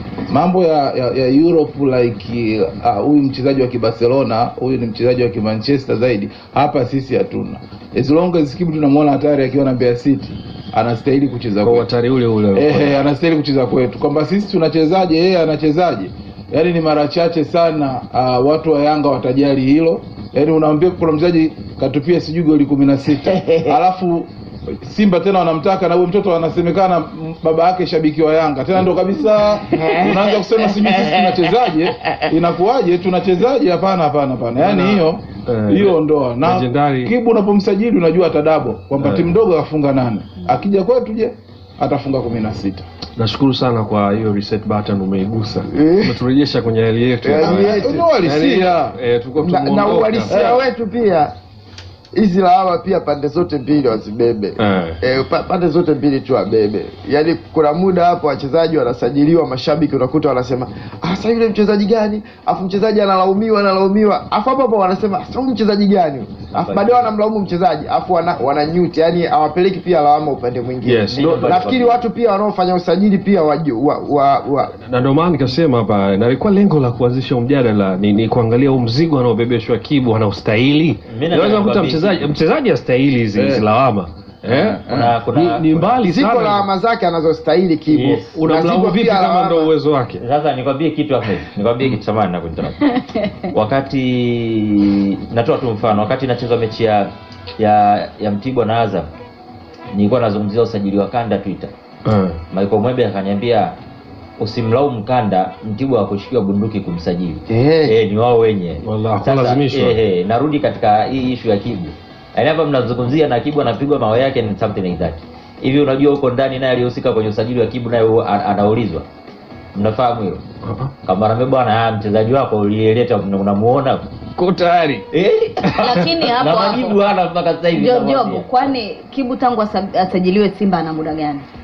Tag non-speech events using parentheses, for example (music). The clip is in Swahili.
Mambo ya, ya, ya Europe like huyu uh, mchezaji wa kibarcelona huyu ni mchezaji wa kimanchester zaidi, hapa sisi hatuna. As long as Kibu tunamwona hatari akiwa na Mbeya City, anastahili kucheza Kwa hatari ule ule. eh, anastahili kucheza kwetu, kwamba sisi tunachezaje, yeye anachezaje. Yani ni mara chache sana uh, watu wa Yanga watajali hilo. Yaani unaambia kuna mchezaji katupia sijui goli kumi na sita (laughs) alafu Simba tena wanamtaka na huyo mtoto anasemekana baba yake shabiki wa Yanga tena ndo kabisa (laughs) unaanza kusema sijui sisi tunachezaje, inakuwaje, tunachezaje? Hapana, hapana, hapana. Yaani hiyo Eh, hiyo ndoa na legendary. Kibu unapomsajili unajua atadabo kwamba Eh. timu ndogo afunga nane, akija kwetu je atafunga kumi na sita. Nashukuru sana kwa hiyo reset button umeigusa. (laughs) Eh. Umeturejesha kwenye hali yetu. Yaani, yetu. Ndio halisia. eh, tulikuwa na, na uhalisia wetu pia hizi lawama pia pande zote mbili wazibebe. Eh. e, pande zote mbili tu wabebe. Yaani kuna muda hapo wachezaji wanasajiliwa mashabiki unakuta wanasema "Ah, sasa yule mchezaji gani? Afu mchezaji analaumiwa analaumiwa. Afu hapo hapo wanasema sasa huyu mchezaji gani afu baadaye wanamlaumu mchezaji afu wana, wananyuti yani hawapeleki pia lawama upande mwingine. Yes, nafikiri watu pia wanaofanya usajili pia waju, wa, wa, wa, na ndio maana nikasema hapa na ilikuwa lengo la kuanzisha mjadala ni, ni kuangalia huu mzigo anaobebeshwa Kibu anaustahili. Unaweza kukuta nikwambie mchezaji mchezaji astahili hizi yeah. Eh. lawama. Yeah, Kuna- kuna- Ni, ni mbali ziko sana. lawama zake anazostahili kibu Yes. Na Unamlaumu ziko vipi kama ndo uwezo wake? Sasa nikwambie kitu hapo. nikwambie kitu samani na kuinterrupt. (laughs) Wakati natoa tu mfano, wakati nacheza mechi ya ya ya Mtibwa na Azam, nilikuwa nazungumzia usajili wa kanda Twitter. Eh. Michael Mwebe akaniambia usimlaumu mkanda Mtibwa hakushikiwa bunduki kumsajili. Eh. Eh, ni wao wenye. Eh, eh, narudi katika hii ishu ya Kibu. Yaani hapa mnazungumzia na Kibu anapigwa mawe yake ni something like that. Hivi unajua huko ndani naye aliyehusika kwenye usajili wa Kibu naye anaulizwa. Mnafahamu hilo? uh -huh. Kama bwana, mchezaji wako uliyeleta unamuona. Ko tayari. Eh? Lakini (laughs) hapo na majibu hana mpaka sasa hivi. Job. Job, kwani Kibu tangu asajiliwe Simba ana muda gani?